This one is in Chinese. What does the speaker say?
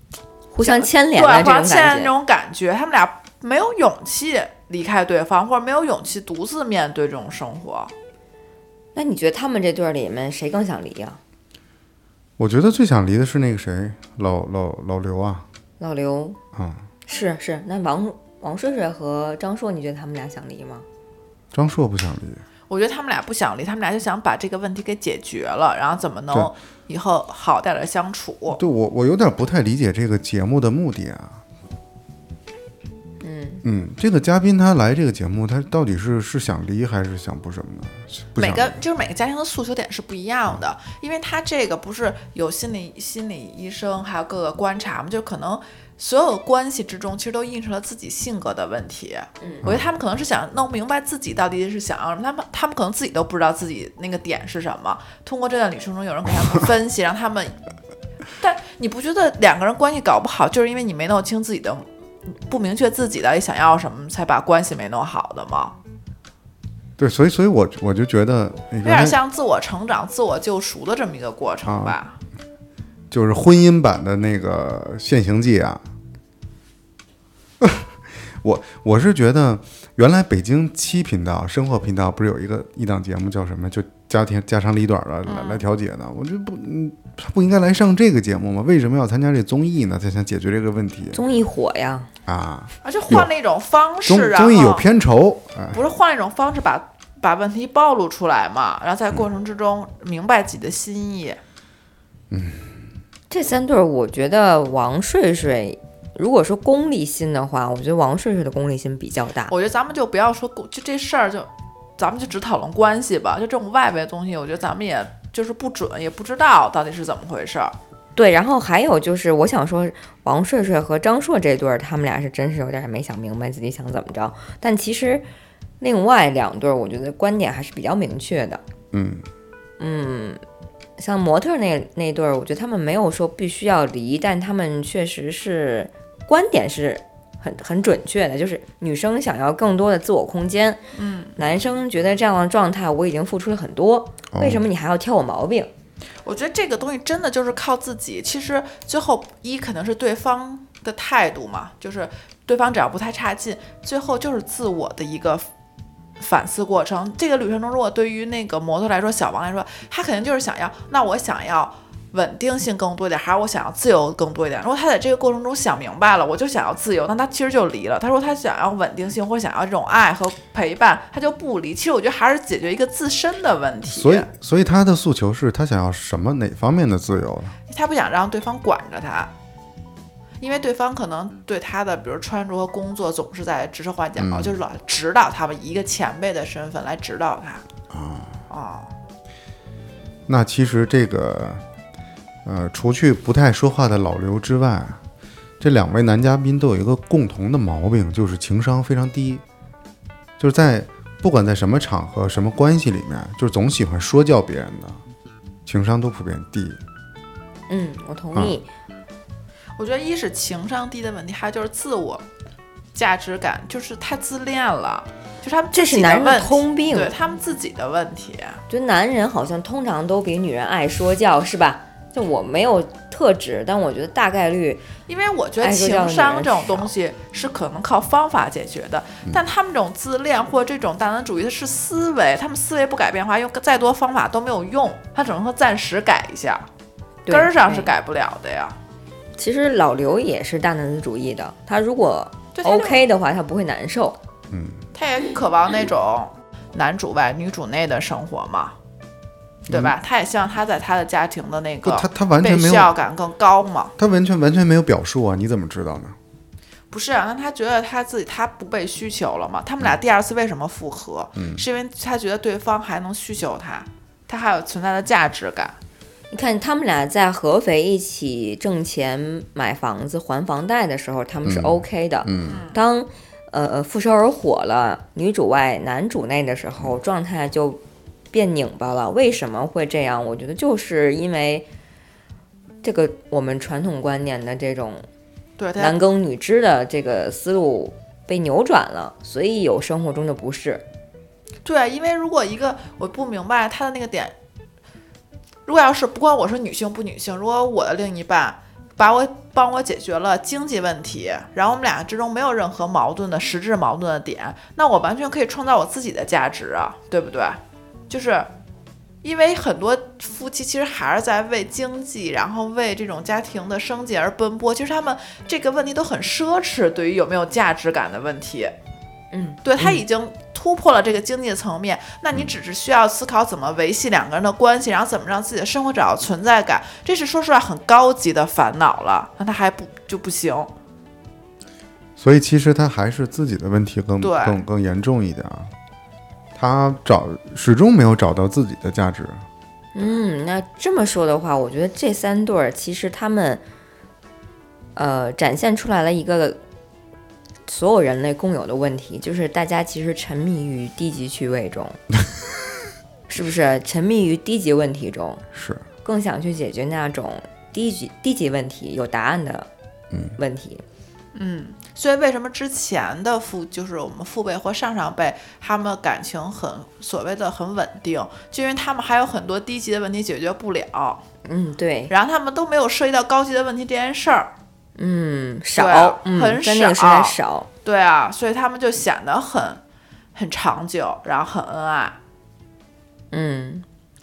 互相牵对啊连的这黄种倩那感觉，种感觉，他们俩没有勇气离开对方，或者没有勇气独自面对这种生活。那你觉得他们这对儿里面谁更想离啊呀、我觉得最想离的是那个谁，老老老刘啊，老刘嗯，是是，那王王睡睡和张硕，你觉得他们俩想离吗？张硕不想离。我觉得他们俩不想离，他们俩就想把这个问题给解决了，然后怎么能对以后好点的相处？对我我有点不太理解这个节目的目的啊。嗯这个嘉宾他来这个节目，他到底是是想离还是想不什么呢？不每想个就是每个家庭的诉求点是不一样的，因为他这个不是有心理心理医生，还有各个观察嘛，就可能所有关系之中，其实都映射了自己性格的问题。嗯，我觉得他们可能是想弄明白自己到底是想要什么，他们他们可能自己都不知道自己那个点是什么。通过这段旅程中，有人给他们分析，让他们，但你不觉得两个人关系搞不好，就是因为你没弄清自己的，不明确自己到底想要什么，才把关系没弄好的吗？对，所以所以我我就觉得哎有有点啊像自我成长、自我救赎的这么一个过程吧。就是婚姻版的那个《现行记》啊。 我我是觉得，原来北京七频道、生活频道不是有一个一档节目叫什么？就家庭家长里短的来来调解的。我就不，嗯，他不应该来上这个节目吗？为什么要参加这综艺呢？他想解决这个问题综艺火呀，啊。而且换了一种方综式，然后综艺有片酬，哎，不是换了一种方式把把问题暴露出来嘛？然后在过程之中明白自己的心意。这三对儿，我觉得王睡睡，如果说功利心的话，我觉得王睡睡的功利心比较大。我觉得咱们就不要说过就这事儿就，咱们就只讨论关系吧。就这种外围的东西，我觉得咱们也就是不准，也不知道到底是怎么回事儿。对，然后还有就是，我想说，王睡睡和张硕这对儿，他们俩是真是有点没想明白自己想怎么着。但其实，另外两对儿，我觉得观点还是比较明确的。嗯，像模特那那对儿，我觉得他们没有说必须要离，但他们确实是观点是很很准确的，就是女生想要更多的自我空间，嗯，男生觉得这样的状态我已经付出了很多，为什么？么你还要挑我毛病？我觉得这个东西真的就是靠自己。其实最后一肯定是对方的态度嘛，就是对方只要不太差劲，最后就是自我的一个反思过程。这个旅程中，如果对于那个模特来说，小王来说，他肯定就是想要，那我想要。稳定性更多一点，还是我想要自由更多一点？如果他在这个过程中想明白了，我就想要自由，那他其实就离了。他说他想要稳定性或者想要这种爱和陪伴，他就不离。其实我觉得还是解决一个自身的问题。所以所以他的诉求是他想要什么哪方面的自由呢？他不想让对方管着他，因为对方可能对他的比如穿着和工作总是在指手画脚，嗯就是老指导他吧，以一个前辈的身份来指导他。啊、那其实这个，呃，除去不太说话的老刘之外，这两位男嘉宾都有一个共同的毛病，就是情商非常低，就是在不管在什么场合、什么关系里面，就是总喜欢说教别人的，情商都普遍低。嗯，我同意。我觉得一是情商低的问题，还有就是自我价值感，就是太自恋了。就是他们这自是己的男人问的题通病。对他们自己的问题。就男人好像通常都比女人爱说教，是吧？就我没有特指，但我觉得大概率因为我觉得爱说教情的商人这种少东西是可能靠方法解决的，嗯但他们这种自恋或者这种大男子主义，的是思维，他们思维不改变的话，用再多方法都没有用，他只能说暂时改一下，对根儿上是对改不了的呀。其实老刘也是大男子主义的，他如果对他就 OK 的话，他不会难受。他也渴望那种男主外女主内的生活嘛，对吧？他也希望他在他的家庭的那嗯不，个他他完被全没需有，要感更高嘛。他完全完全没有表述啊，你怎么知道呢？不是啊，那他觉得他自己他不被需求了嘛？他们俩第二次为什么复合？是因为他觉得对方还能需求他，他还有存在的价值感。你看他们俩在合肥一起挣钱买房子还房贷的时候，他们是嗯 OK 的。嗯，当呃傅首尔火了，女主外男主内的时候，状态就变拧巴了。为什么会这样？我觉得就是因为这个我们传统观念的这种对，他男耕女织的这个思路被扭转了，所以有生活中的不适。对，因为如果一个我不明白他的那个点，如果要是不管我是女性不女性，如果我的另一半把我帮我解决了经济问题，然后我们俩之中没有任何矛盾的实质矛盾的点，那我完全可以创造我自己的价值啊，对不对？就是因为很多夫妻其实还是在为经济，然后为这种家庭的生计而奔波，其实他们这个问题都很奢侈，对于有没有价值感的问题。嗯，对他已经突破了这个经济层面，那你只是需要思考怎么维系两个人的关系，然后怎么让自己的生活找到存在感，这是说实话很高级的烦恼了。那他还不就不行？所以其实他还是自己的问题更对更更严重一点啊，他找始终没有找到自己的价值，嗯，那这么说的话，我觉得这三对儿其实他们，呃，展现出来了一个所有人类共有的问题，就是大家其实沉迷于低级趣味中，是不是？沉迷于低级问题中，是更想去解决那种低级低级问题有答案的嗯问题。嗯，所以为什么之前的父就是我们父辈或上上辈，他们感情很所谓的很稳定，就因为他们还有很多低级的问题解决不了，嗯，对，然后他们都没有涉及到高级的问题这件事儿。嗯，少，嗯，啊很在那个时少代少。对啊，所以他们就显得很很长久，然后很恩爱。嗯，